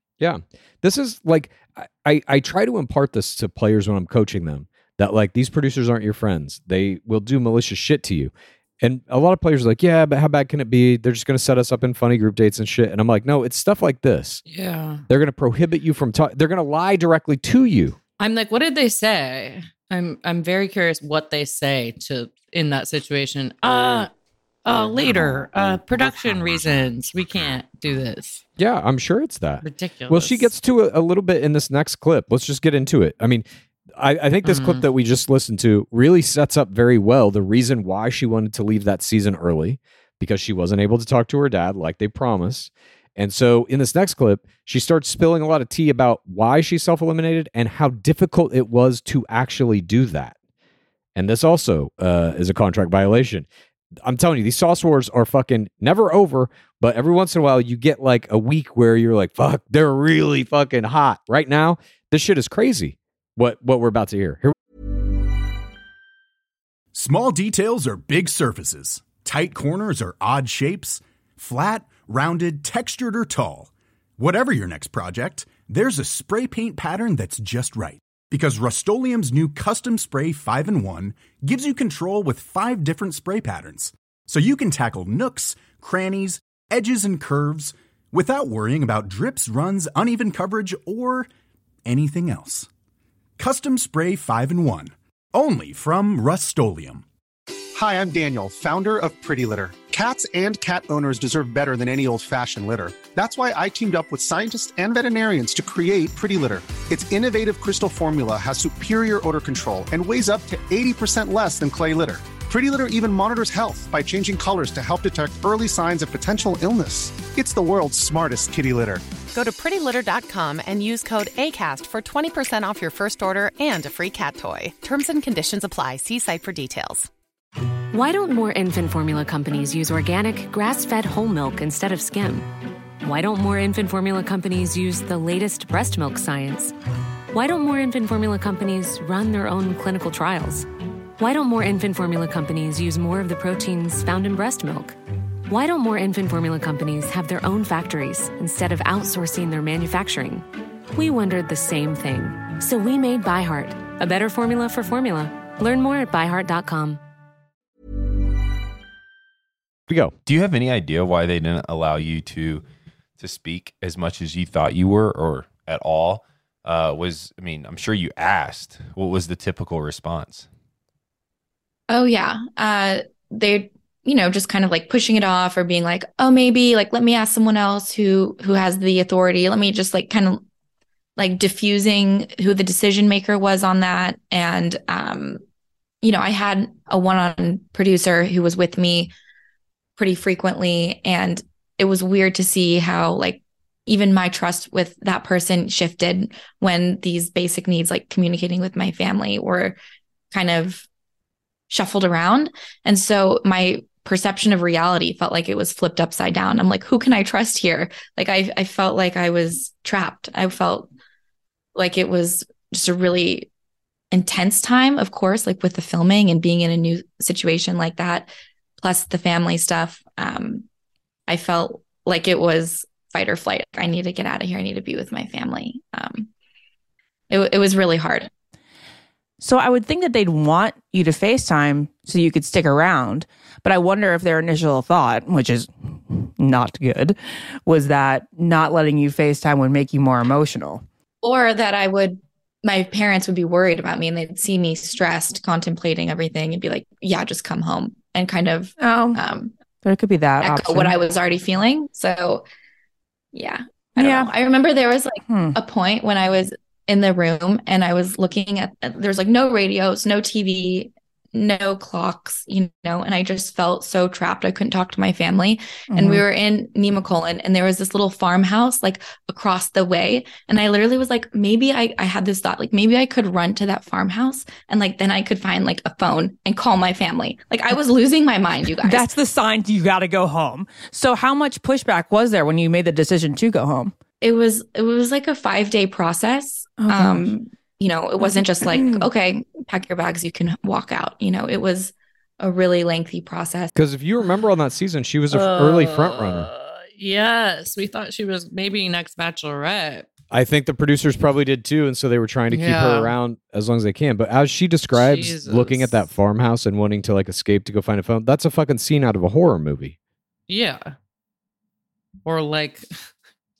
yeah. This is like I, I I try to impart this to players when I'm coaching them that like these producers aren't your friends. They will do malicious shit to you. And a lot of players are like, yeah, but how bad can it be? They're just going to set us up in funny group dates and shit. And I'm like, no, it's stuff like this. Yeah. They're going to prohibit you from talking. They're going to lie directly to you. I'm like, what did they say? I'm I'm very curious what they say to in that situation. Uh uh later, uh production reasons. We can't do this. Yeah, I'm sure it's that. Ridiculous. Well, she gets to a, a little bit in this next clip. Let's just get into it. I mean, I, I think this clip Mhm. that we just listened to really sets up very well the reason why she wanted to leave that season early because she wasn't able to talk to her dad like they promised. And so in this next clip, she starts spilling a lot of tea about why she self eliminated and how difficult it was to actually do that. And this also uh, is a contract violation. I'm telling you, these sauce wars are fucking never over, but every once in a while you get like a week where you're like, fuck, they're really fucking hot. Right now, this shit is crazy. What what we're about to hear. Here Small details are big surfaces. Tight corners are odd shapes. Flat, rounded, textured, or tall. Whatever your next project, there's a spray paint pattern that's just right. Because Rust new Custom Spray 5 in 1 gives you control with five different spray patterns. So you can tackle nooks, crannies, edges, and curves without worrying about drips, runs, uneven coverage, or anything else. Custom Spray 5 in 1. Only from Rust Hi, I'm Daniel, founder of Pretty Litter. Cats and cat owners deserve better than any old fashioned litter. That's why I teamed up with scientists and veterinarians to create Pretty Litter. Its innovative crystal formula has superior odor control and weighs up to 80% less than clay litter. Pretty Litter even monitors health by changing colors to help detect early signs of potential illness. It's the world's smartest kitty litter. Go to prettylitter.com and use code ACAST for 20% off your first order and a free cat toy. Terms and conditions apply. See site for details. Why don't more infant formula companies use organic, grass fed whole milk instead of skim? Why don't more infant formula companies use the latest breast milk science? Why don't more infant formula companies run their own clinical trials? Why don't more infant formula companies use more of the proteins found in breast milk? Why don't more infant formula companies have their own factories instead of outsourcing their manufacturing? We wondered the same thing. So we made ByHeart, a better formula for formula. Learn more at byheart.com. we go. Do you have any idea why they didn't allow you to to speak as much as you thought you were, or at all? Uh, was I mean, I'm sure you asked. What was the typical response? Oh yeah. Uh they're you know just kind of like pushing it off or being like, "Oh, maybe like let me ask someone else who who has the authority. Let me just like kind of like diffusing who the decision maker was on that and um you know, I had a one-on producer who was with me pretty frequently and it was weird to see how like even my trust with that person shifted when these basic needs like communicating with my family were kind of shuffled around and so my perception of reality felt like it was flipped upside down. I'm like who can i trust here? Like i i felt like i was trapped. I felt like it was just a really intense time of course like with the filming and being in a new situation like that plus the family stuff. Um i felt like it was fight or flight. I need to get out of here. I need to be with my family. Um it, it was really hard So I would think that they'd want you to FaceTime so you could stick around. But I wonder if their initial thought, which is not good, was that not letting you FaceTime would make you more emotional. or that I would my parents would be worried about me and they'd see me stressed contemplating everything and be like yeah just come home and kind of Oh, um there could be that. what I was already feeling so yeah I don't Yeah. know I remember there was like Hmm. a point when I was in the room and I was looking at there's like no radios no TV no clocks you know and I just felt so trapped I couldn't talk to my family and we Mhm. were in Nemacolin and there was this little farmhouse like across the way and I literally was like maybe I I had this thought like maybe I could run to that farmhouse and like then I could find like a phone and call my family like I was losing my mind you guys That's the sign you got to go home. So how much pushback was there when you made the decision to go home? It was it was like a 5 day process Oh, gosh. um you know, it wasn't just like, okay, pack your bags, you can walk out. You know, it was a really lengthy process. Because if you remember on that season, she was an early front runner. Uh, Yes, we thought she was maybe next Bachelorette. I think the producers probably did too, and so they were trying to keep Yeah. her around as long as they can. But as she describes looking at that farmhouse and wanting to like escape to go find a phone, that's a fucking scene out of a horror movie. Yeah. Or like,